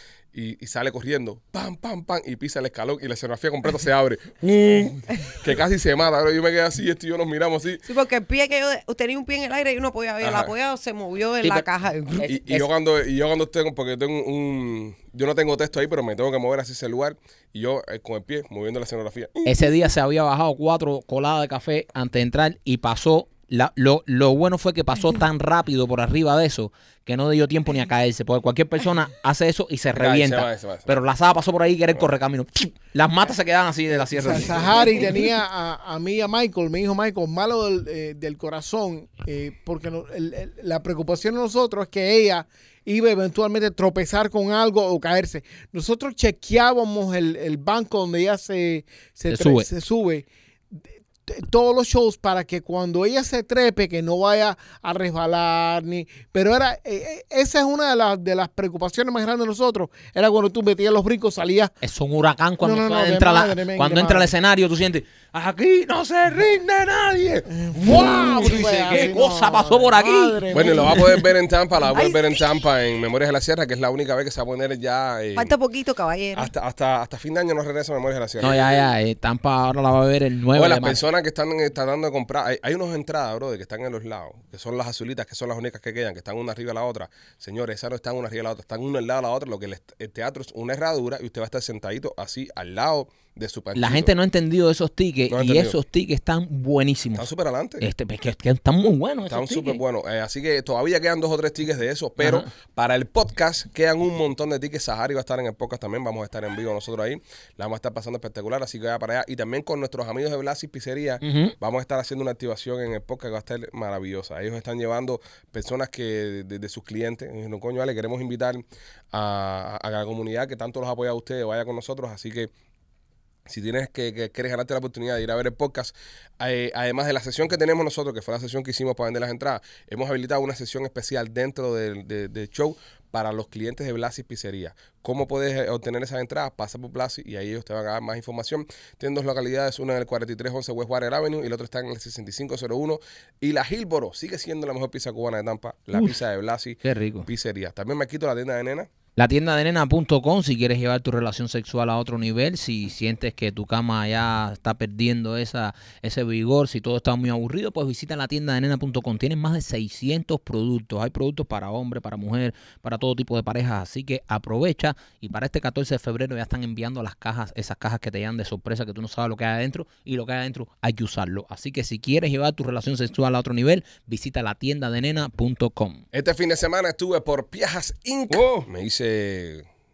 y, y sale corriendo, pam, pam, pam, y pisa el escalón y la escenografía completa se abre. ¡Um! que casi se mata. Ahora yo me quedé así, esto y yo nos miramos así. Sí, porque el pie que yo tenía un pie en el aire y uno podía ver el Ajá. apoyado, se movió en Sí, la pero- caja. Y, y yo cuando y yo cuando tengo porque tengo un yo no tengo texto ahí pero me tengo que mover hacia ese lugar y yo eh, con el pie moviendo la escenografía Ese día se había bajado cuatro coladas de café antes de entrar y pasó la- lo, lo bueno fue que pasó tan rápido por arriba de eso que no dio tiempo ni a caerse. Porque cualquier persona hace eso y se se va, revienta. se va, se va. Pero la Saba pasó por ahí que era el correcamino. Las matas se quedan así de la O sierra. sea, Sahari tenía a, a mí y a Michael, mi hijo Michael, malo del, eh, del corazón, eh, porque no- el- el- la preocupación de nosotros es que ella iba eventualmente a tropezar con algo o caerse. Nosotros chequeábamos el, el banco donde ella se, Se tre- sube. se sube t- todos los shows para que cuando ella se trepe que no vaya a resbalar ni pero era eh, eh, esa es una de las de las preocupaciones más grandes de nosotros era cuando tú metías los brincos salías Es un huracán cuando No, no, tú no, de entra, la- madre, men, cuando de entra al madre. escenario, tú sientes, aquí no se rinde nadie. ¡Wow! Eh, Sí, Tú dices, pues, ¿qué así cosa no, pasó por aquí? madre Bueno, y mía. lo va a poder ver en Tampa, la va a poder ver en Tampa en Memorias de la Sierra, que es la única vez que se va a poner ya. eh, Falta poquito, caballero. hasta, hasta, hasta fin de año no regresa Memorias de la Sierra. No, ya, pues. ya. eh, Tampa ahora la va a ver el 9 o de las marzo. personas que están eh, tratando de comprar, hay, hay unas entradas, bro, que están en los lados, que son las azulitas, que son las únicas que quedan, que están una arriba de la otra. Señores, esas no están una arriba de la otra, están una al lado de la otra. Lo que les- el teatro es una herradura y usted va a estar sentadito así al lado de su panchito. La gente no ha entendido esos tickets No ha y entendido. esos tickets están Están buenísimos. súper adelante. Este, es que, es que están muy buenos. esos Están súper tickets. buenos. Eh, así que todavía quedan dos o tres tickets de esos, pero Ajá. para el podcast quedan un montón de tickets. Sahari va a estar en el podcast también. Vamos a estar en vivo nosotros ahí. La vamos a estar pasando espectacular, así que vaya para allá. Y también con nuestros amigos de Blasis Pizzería Ujú. vamos a estar haciendo una activación en el podcast que va a estar maravillosa. Ellos están llevando personas que de, de sus clientes. Y dijeron, coño, le queremos invitar a, a la comunidad que tanto los apoya a ustedes. Vaya con nosotros, así que si tienes que, que- quieres ganarte la oportunidad de ir a ver el podcast, eh, además de la sesión que tenemos nosotros, que fue la sesión que hicimos para vender las entradas, hemos habilitado una sesión especial dentro del de- del show para los clientes de Blasi Pizzería. ¿Cómo puedes eh, obtener esas entradas? Pasa por Blasi y ahí ellos te van a dar más información. Tienen dos localidades, una en el 4311 West Water Avenue y la otra está en el 6501. Y la Gilboro sigue siendo la mejor pizza cubana de Tampa, la pizza de Blasi Qué rico. Pizzería. También me quito la tienda de nena. La tienda de nena.com si quieres llevar tu relación sexual a otro nivel, si sientes que tu cama ya está perdiendo esa, ese vigor, si todo está muy aburrido, pues visita la tienda de nena.com. Tienen más de 600 productos. Hay productos para hombre, para mujer, para todo tipo de parejas. Así que aprovecha y para este 14 de febrero ya están enviando las cajas, esas cajas que te llegan de sorpresa que tú no sabes lo que hay adentro y lo que hay adentro hay que usarlo. Así que si quieres llevar tu relación sexual a otro nivel, visita la tienda de nena.com. Este fin de semana estuve por Piajas Inc. Me hice